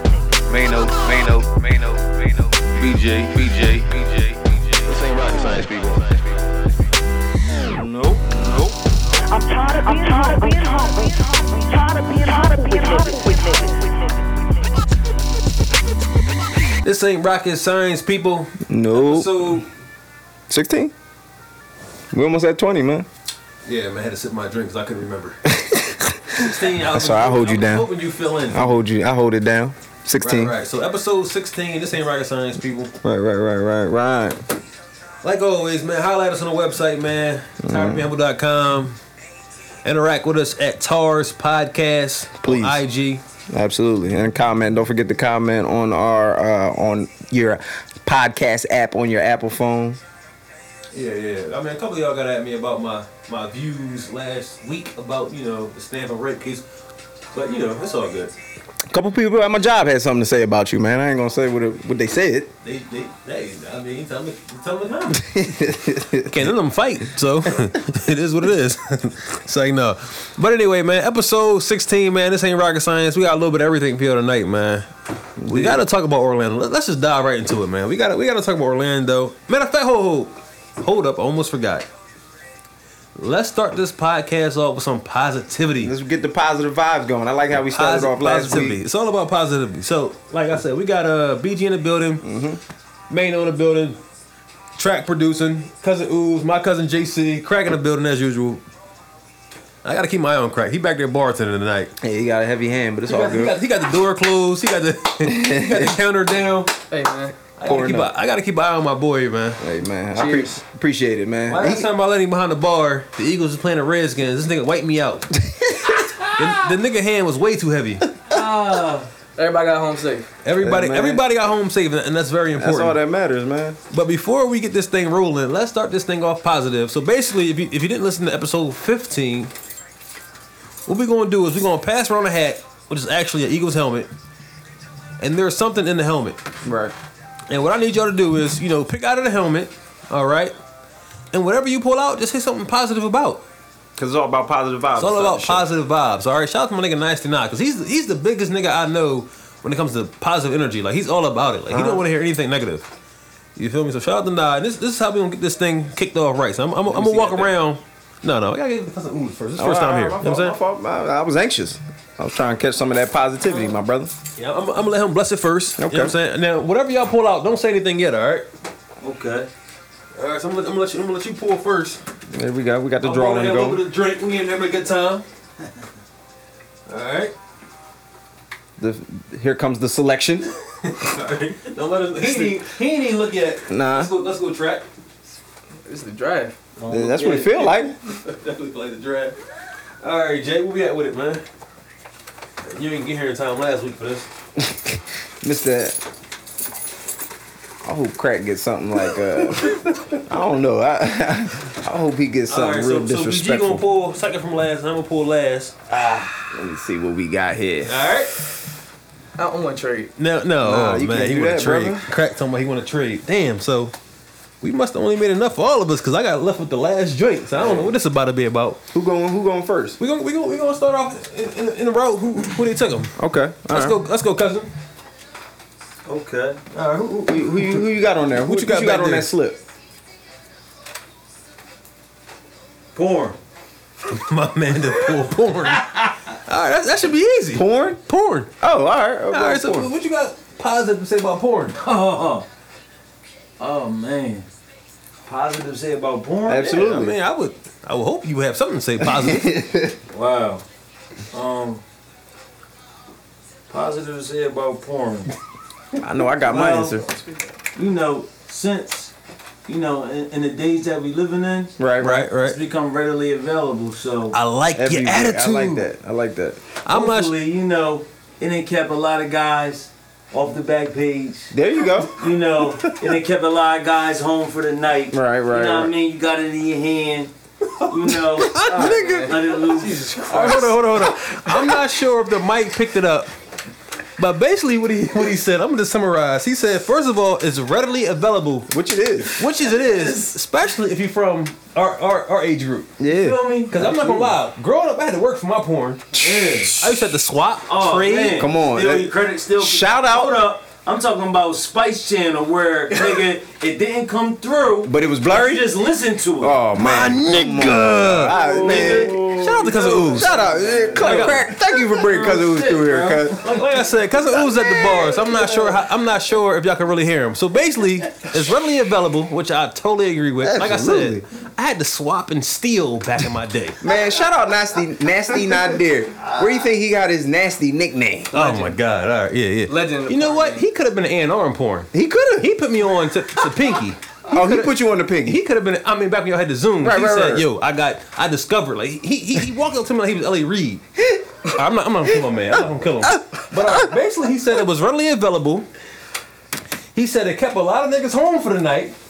Mano, Mano, Mano, Mano, BJ, BJ, BJ, BJ. This ain't rocket science, people. Nope, nope. I'm tired of being tired of being humble. Tired of being tired of being humble with niggas. This ain't rocket science, people. No. So 16? We almost at 20, man. yeah, man, I had to sip my drink because I couldn't remember. Sixteen. I was- That's all right, I'll hold you I was down. Hoping you fill in. I'll hold you. I'll hold it down. Right, 16. right. So episode sixteen. This ain't rocket science, people. right, right, right, right. right. Like always, man, highlight us on the website, man. Mm-hmm. TiredofBeingHumble.com. Interact with us at TARS Podcast. Please. On IG. Absolutely. And comment. Don't forget to comment on our uh, on your podcast app on your Apple phone. Yeah, yeah. I mean, a couple of y'all got at me about my my views last week about you know the Stanford rape case, but you know it's all good. A couple people at my job had something to say about you, man. I ain't gonna say what it, what they said. They, they, they. I mean, tell me, tell me now. Can't let them fight, so it is what it is. it's like no, but anyway, man. Episode sixteen, man. This ain't rocket science. We got a little bit of everything for you tonight, man. We got to talk about Orlando. Let- Let's just dive right into it, man. We got to we got to talk about Orlando. Matter of fact, hold, hold, hold up. I almost forgot. Let's start this podcast off with some positivity. Let's get the positive vibes going. I like how we started Posi- off last positivity. week. It's all about positivity. So, like I said, we got uh, BG in the building, Mm-hmm. Main on the building, track producing, cousin Ooze, my cousin JC, crack in the building as usual. I gotta keep my eye on crack. He back there bartending tonight. Hey, you got a heavy hand, but it's He all got, he, good. got, he got the door closed. He got the, he got the counter down. I Hey man, gotta, Pouring keep up. a, I gotta keep an eye on my boy, man. Hey man, Cheers. I pre- appreciate it, man. Last time I let him behind the bar, the Eagles was playing the Redskins. This nigga wiped me out. the, the nigga hand was way too heavy. everybody got home safe. Everybody, Yeah, man. everybody got home safe, and that's very important. That's all that matters, man. But before we get this thing rolling, let's start this thing off positive. So basically, if you, if you didn't listen to episode 15, what we're gonna do is we're gonna pass around a hat, which is actually an Eagles helmet, and there's something in the helmet. Right. And what I need y'all to do is, you know, pick out of the helmet, all right, and whatever you pull out, just hit something positive about. Cause it's all about positive vibes. It's all about positive vibes. All right, shout out to my nigga Nasty Nine because he's he's the biggest nigga I know when it comes to positive energy. Like he's all about it. Like he Uh-huh. don't want to hear anything negative. You feel me? So shout out to Nas. This this is how we gonna get this thing kicked off right. So I'm I'm, I'm gonna see walk that thing. around. No, no, I gotta get the cousin Oonz first. This is the first Oh, time here. You know what I'm saying? I, I was anxious. I was trying to catch some of that positivity, my brother. Yeah, I'm, I'm gonna let him bless it first. You know Okay. what I'm saying? Now, whatever y'all pull out, don't say anything yet, all right? Okay. All right, so I'm gonna, I'm gonna, let, you, I'm gonna let you pull first. There we go. We got the I'm drawing gonna have a little going. bit of drink. We ain't having a good time. All right. The, here comes the selection. Don't let us. He ain't, he ain't even look yet. Nah. Let's go. Let's go track. This is the draft. Oh, That's what it feel like. Definitely play the draft. All right, Jay, where we at with it, man? You didn't get here in time last week for this. Mr. I hope Crack gets something like uh, I don't know. I I hope he gets All something right, real so, so BG gonna disrespectful. pull second from last, and I'm gonna pull last. Let me see what we got here. All right. I don't want trade. No, no, Nah, oh, you man, can't he do want that, to trade. brother. Crack talking about he want to trade. Damn, so we must have only made enough for all of us because I got left with the last drink. So I don't know what this about to be about. Who going? Who going first? We gonna we gonna we gonna start off in, in, in the road. Who who they took him? Okay. all Let's right. go let's go, cousin. Okay. All right, who, who, Who, who, you- who you got on there? Who, What you you got got, back on there? that slip? Porn. My man to pull porn. All right, that, that should be easy. Porn. Porn. Oh, all right. All right, so porn. what you got positive to say about porn? Oh, oh man. Positive say about porn? I Absolutely. mean, I would, I would hope you would have something to say positive. Wow. Um positive to say about porn. I know I got my Well, answer. You know, since you know, in, in the days that we living in, Right. Right. it's become readily available. So I like Every your day. attitude. I like that. I like that. I'm not. hopefully, you know, it didn't kept a lot of guys off the back page. There you go. You know, and it kept a lot of guys home for the night. Right, right, You know what I right. mean? You got it in your hand. You know, Nigga. let it loose. All right, hold on, hold on, hold on. I'm not sure if the mic picked it up, But basically, what he what he said, I'm gonna summarize. He said, first of all, it's readily available, Which it is. which is it is, especially if you're from our our, our age group. Yeah. Feel me? Because I'm not gonna lie, growing up, I had to work for my porn. Yeah. I used to have to swap, Oh, trade. man. Come on, Still, that- your credit still. Shout out. Hold up. I'm talking about Spice Channel where nigga it didn't come through. But it was blurry? You just listen to it. Oh man. My nigga. All right, man. Shout out to Cousin Ooze. Shout out. Yeah, Crack. Crack. Thank you for bringing Cousin Who's through here, cuz. Like, like I said, Cousin Ooze at the bars. I'm not sure. How, I'm not sure if y'all can really hear him. So basically, it's readily available, which I totally agree with. Like I Absolutely. said, I had to swap and steal back in my day. Man, shout out Nasty Nasty Nadir. Where do you think he got his nasty nickname? Oh my god! All right, yeah, yeah. Legend. You know what? He could have been an A&R in porn. He could have. He put me on to, to Pinky. Oh, he put you on the pinky. He could have been. I mean, back when y'all had the Zoom, Right, he right, said, right. "Yo, I got, I discovered." Like he, he, he walked up to me like he was Ellie Reed. I'm not, I'm not gonna kill him, man. I'm not gonna kill him. But uh, basically, he said it was readily available. He said it kept a lot of niggas home for the night,